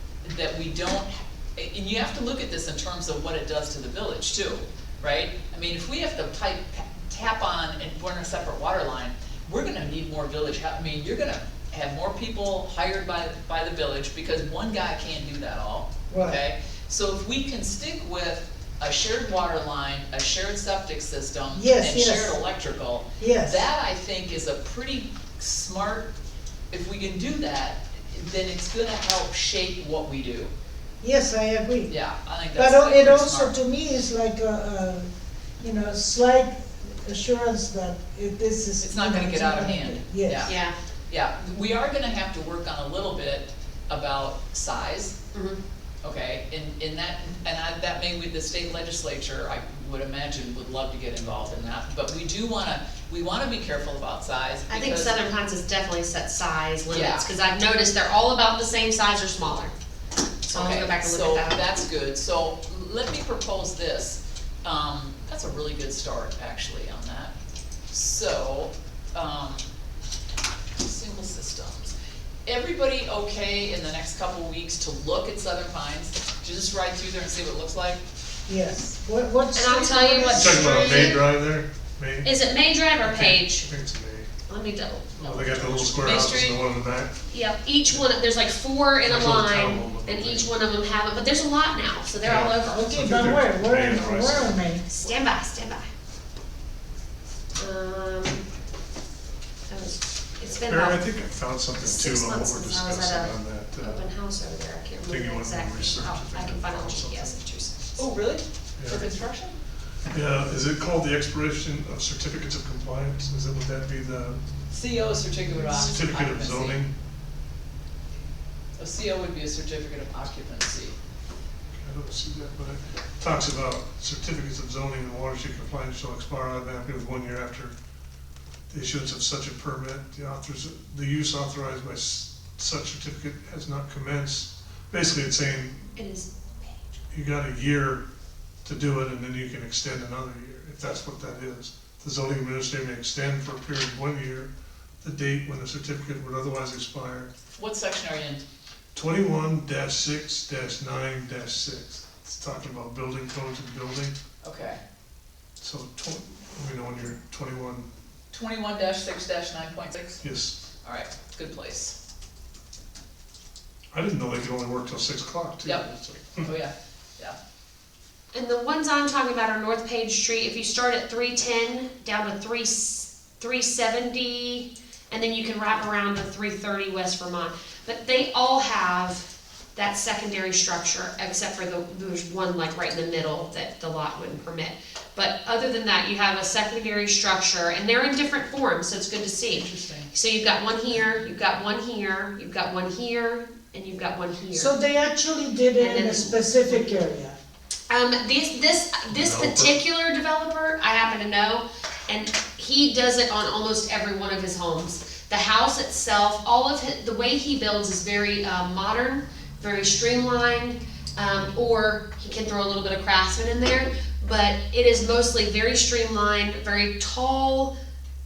that we don't, and you have to look at this in terms of what it does to the village too, right? I mean, if we have to pipe, tap on and run a separate water line, we're gonna need more village, hel- I mean, you're gonna have more people hired by, by the village, because one guy can't do that all, Right. okay? So if we can stick with a shared water line, a shared septic system, Yes, and yes. shared electrical, Yes. that I think is a pretty smart, if we can do that, then it's gonna help shape what we do. Yes, I agree. Yeah, I think that's. But al- it pretty also, smart. to me, is like a, a, you know, slight assurance that it, this is. It's not gonna get out of hand. Yes, yeah. Yeah, we are gonna have to work on a little bit about size, Mhm. okay? And, and that, and I, that may with the state legislature, I would imagine, would love to get involved in that. But we do wanna, we wanna be careful about size I think because- Southern Pines has definitely set size limits, Yeah. cause I've noticed they're all about the same size or smaller. So I'll Okay, go back and look at So that. that's good, so let me propose this, um, that's a really good start, actually, on that. So, um, single systems, everybody okay in the next couple weeks to look at Southern Pines? To Just ride through there and see what it looks like? yes. What, what's. And I'll tell you what- Talking about May Drive there, May? Is it May Drive or I think- I Page? think it's May. Let me double. Oh, They got the little square May houses and Street? the one in the back. Yep, each one, there's like four in a There's a little town line, hall up and there. each one of them have it, but there's a lot now, so they're all Yeah. over. Okay, but where, where, May and the rest. where am I? Stand by, stand by. Um, I was, it's been Aaron, I about think I found something six too on what months we're since I was discussing at on that, a uh, open house over there, I can't thing you remember wanted to exactly. research, Oh, if I you can can find out find what she something. has in two seconds. Oh, really? For Yeah. construction? yeah, is it called the expiration of certificates of compliance? Is it, would that be the CO is certificate of occupancy. certificate of zoning? A CO would be a certificate of occupancy. I don't see that, but it talks about certificates of zoning and watershed compliance shall expire automatically with one year after the issuance of such a permit. The authors, the use authorized by s- such certificate has not commenced. Basically, it's saying Oh, It is page. you got a year to do it, and then you can extend another year, if that's what that is. The zoning administrator may extend for a period of one year, the date when the certificate would otherwise expire. What section are you in? Twenty-one six nine six, it's talking about building codes and building, Okay. so tw- let me know when you're twenty-one, Twenty-one six nine point six? yes. All right, good place. I didn't know they could only work till six o'clock, too. Yep. It's like, Oh, yeah, yeah. And the ones I'm talking about are North Page Street, if you start at three ten down to three, three seventy, and then you can wrap around to three thirty West Vermont. But they all have that secondary structure, except for the, there's one like right in the middle that the lot wouldn't permit. But other than that, you have a secondary structure, and they're in different forms, so it's good to see. Interesting. So you've got one here, you've got one here, you've got one here, and you've got one here. So they actually did And it in then- a specific area. Um, this, this, this Developer. particular developer, I happen to know, and he does it on almost every one of his homes. The house itself, all of hi the way he builds is very, uh, modern, very streamlined, um, or he can throw a little bit of craftsman in there, but it is mostly very streamlined, very tall,